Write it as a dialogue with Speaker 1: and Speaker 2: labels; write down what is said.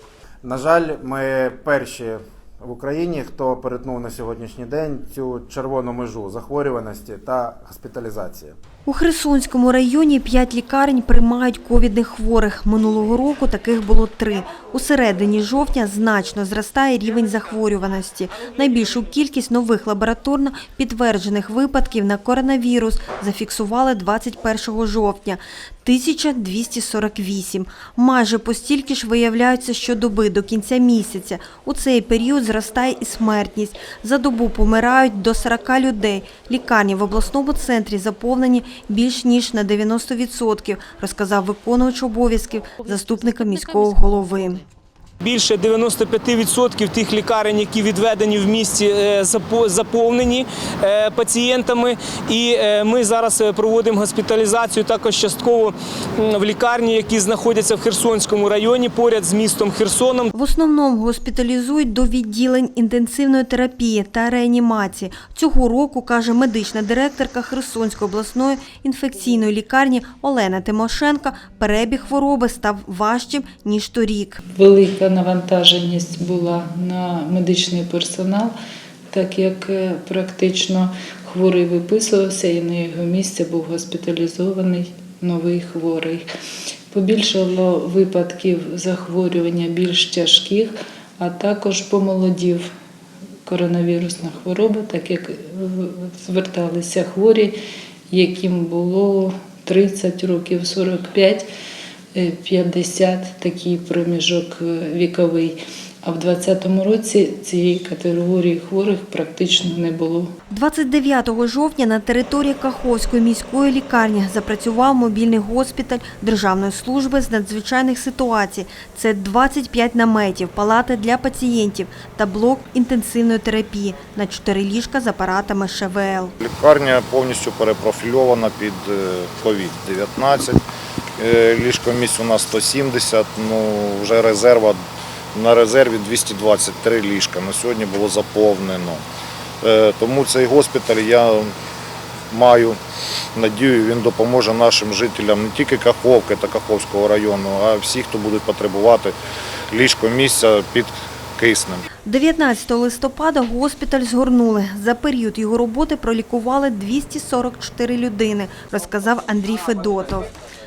Speaker 1: На жаль, ми перші в Україні, хто перетнув на сьогоднішній день цю червону межу захворюваності та госпіталізації.
Speaker 2: У Херсонському районі п'ять лікарень приймають ковідних хворих. Минулого року таких було три. У середині жовтня значно зростає рівень захворюваності. Найбільшу кількість нових лабораторно підтверджених випадків на коронавірус зафіксували 21 жовтня – 1248. Майже постільки ж виявляються щодоби до кінця місяця. У цей період зростає і смертність. За добу помирають до 40 людей. Лікарні в обласному центрі заповнені більш ніж на 90%, розказав виконувач обов'язків заступника міського голови.
Speaker 3: Більше 95% тих лікарень, які відведені в місті, е, заповнені е, пацієнтами. І е, ми зараз проводимо госпіталізацію також частково в лікарні, які знаходяться в Херсонському районі, поряд з містом Херсоном.
Speaker 2: В основному госпіталізують до відділень інтенсивної терапії та реанімації. Цього року, каже медична директорка Херсонської обласної інфекційної лікарні Олена Тимошенко, перебіг хвороби став важчим, ніж торік.
Speaker 4: Велика навантаженість була на медичний персонал, так як е, практично хворий виписувався і на його місце був госпіталізований новий хворий. Побільшало випадків захворювання більш тяжких, а також помолодів коронавірусна хвороба, так як е, зверталися хворі, яким було 30 років, 45, е, 50 такий проміжок е, віковий. А в 2020 році цієї категорії хворих практично не було.
Speaker 2: 29 жовтня на території Каховської міської лікарні запрацював мобільний госпіталь Державної служби з надзвичайних ситуацій. Це 25 наметів, палати для пацієнтів та блок інтенсивної терапії на 4 ліжка з апаратами ШВЛ.
Speaker 5: Лікарня повністю перепрофільована під COVID-19. Е, Ліжкомісць у нас 170, ну вже резерва на резерві 223 ліжка. На сьогодні було заповнено. Е, Тому цей госпіталь я маю надію, він допоможе нашим жителям не тільки Каховки та Каховського району, а всі, хто будуть потребувати ліжкомісця під киснем.
Speaker 2: 19 листопада госпіталь згорнули. За період його роботи пролікували 244 людини, розказав Андрій Федотов.